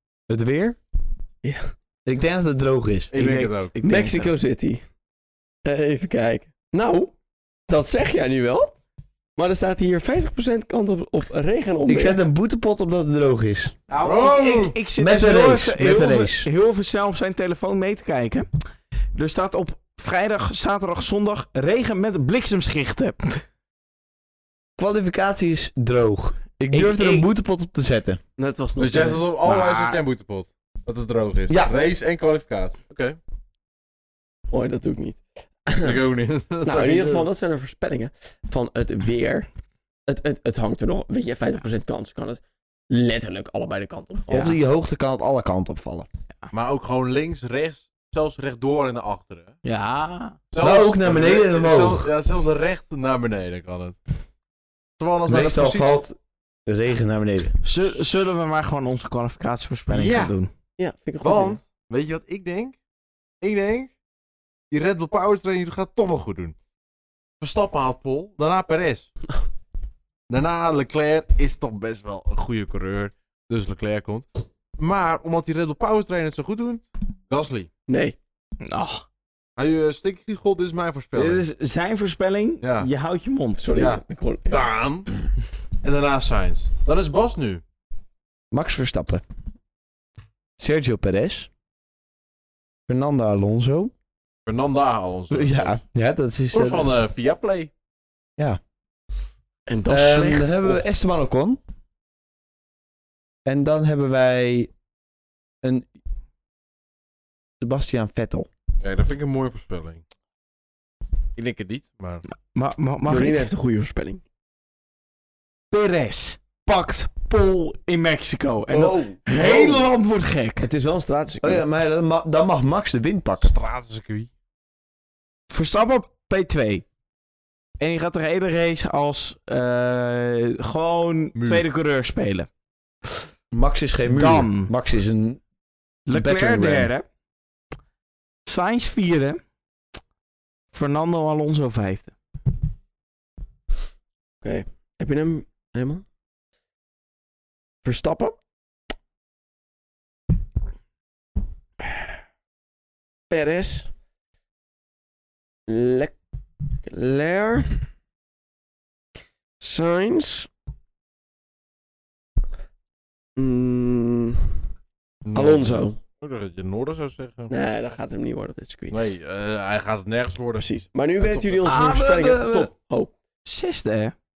Het weer? Ja. Ik denk dat het droog is. Ik denk het ook. ik denk Mexico City. Eh, Even kijken. Nou, dat zeg jij nu wel. Maar er staat hier 50% kans op, op regen om. Ik zet een boetepot op dat het droog is. Nou, Oh! ik, ik, ik zit Met dus de heel, race, even- met heel, de even- race. heel even snel op zijn telefoon mee te kijken. Er staat op vrijdag, zaterdag, zondag regen met bliksemschichten. Kwalificatie is droog. Ik Ik- durf er een ik- boetepot op te zetten. Dat was nog Dus jij zat op allerlei Maar- zijn kenboetepot. Dat het droog is. Ja. Race en kwalificatie. Oké. Mooi, dat doe ik niet. Ik ook niet. Dat nou, zou ik in ieder niet geval, doen. dat zijn de voorspellingen van het weer. Het, het, het hangt er nog. Weet je, 50% kans kan het letterlijk allebei de kant op. vallen. Op die hoogte kan het alle kanten opvallen. Maar ook gewoon links, rechts, zelfs rechtdoor en naar achteren. Ja. Maar ook naar beneden en omhoog. Zelfs, ja, zelfs recht naar beneden kan het. Terwijl als naar de Meestal positie- valt regen naar beneden. Zullen we maar gewoon onze kwalificatievoorspelling Ja. gaan doen? Ja, vind ik een goed idee. Want, weet je wat ik denk? Ik denk, die Red Bull Powertrain die gaat het toch wel goed doen. Verstappen haalt Pol, daarna Perez. Daarna Leclerc is toch best wel een goede coureur. Dus Leclerc komt. Maar omdat die Red Bull Powertrain het zo goed doet, Gasly. Nee. Ach, Hij uh, stinkt dit is mijn voorspelling. Dit is zijn voorspelling. Ja. Je houdt je mond. Sorry, Ja. ik kon... Daan. En daarna Sainz. Dat is Bas nu. Max Verstappen. Sergio Perez. Fernando Alonso. Fernanda Alonso. Ja, ja dat is... Voor eh, van eh Viaplay. En dat is Ehm, slecht. dan hebben we Esteban Ocon. En dan hebben wij een Sebastian Vettel. Kijk, dat vind ik een mooie voorspelling. Ik denk het niet, maar... Ma ma mag Jorien ik? heeft een goede voorspelling. Perez pakt Pol in Mexico. Oh. En dat hele land wordt gek. Het is wel een straatcircuit. Oh ja, maar dan, ma- dan mag Max de win pakken. Stratencircuit. Verstappen P2. En die gaat de hele race als eh, gewoon Muur. tweede coureur spelen. Max is geen muur. Dan. Max is een... Leclerc battering ram. derde. Sainz vierde. Fernando Alonso vijfde. Heb je hem helemaal? Verstappen? Perez. Leclerc. Sainz. Mm, Alonso. Ik dacht dat je Noorden zou zeggen. Nee, dat gaat hem niet worden, dit circuit. Nee, eh, hij gaat het nergens worden. Precies. Maar Ja, nu weten top. jullie onze Ah, we- voorspellingen. we- we- Stop. Oh. Zesde, hè?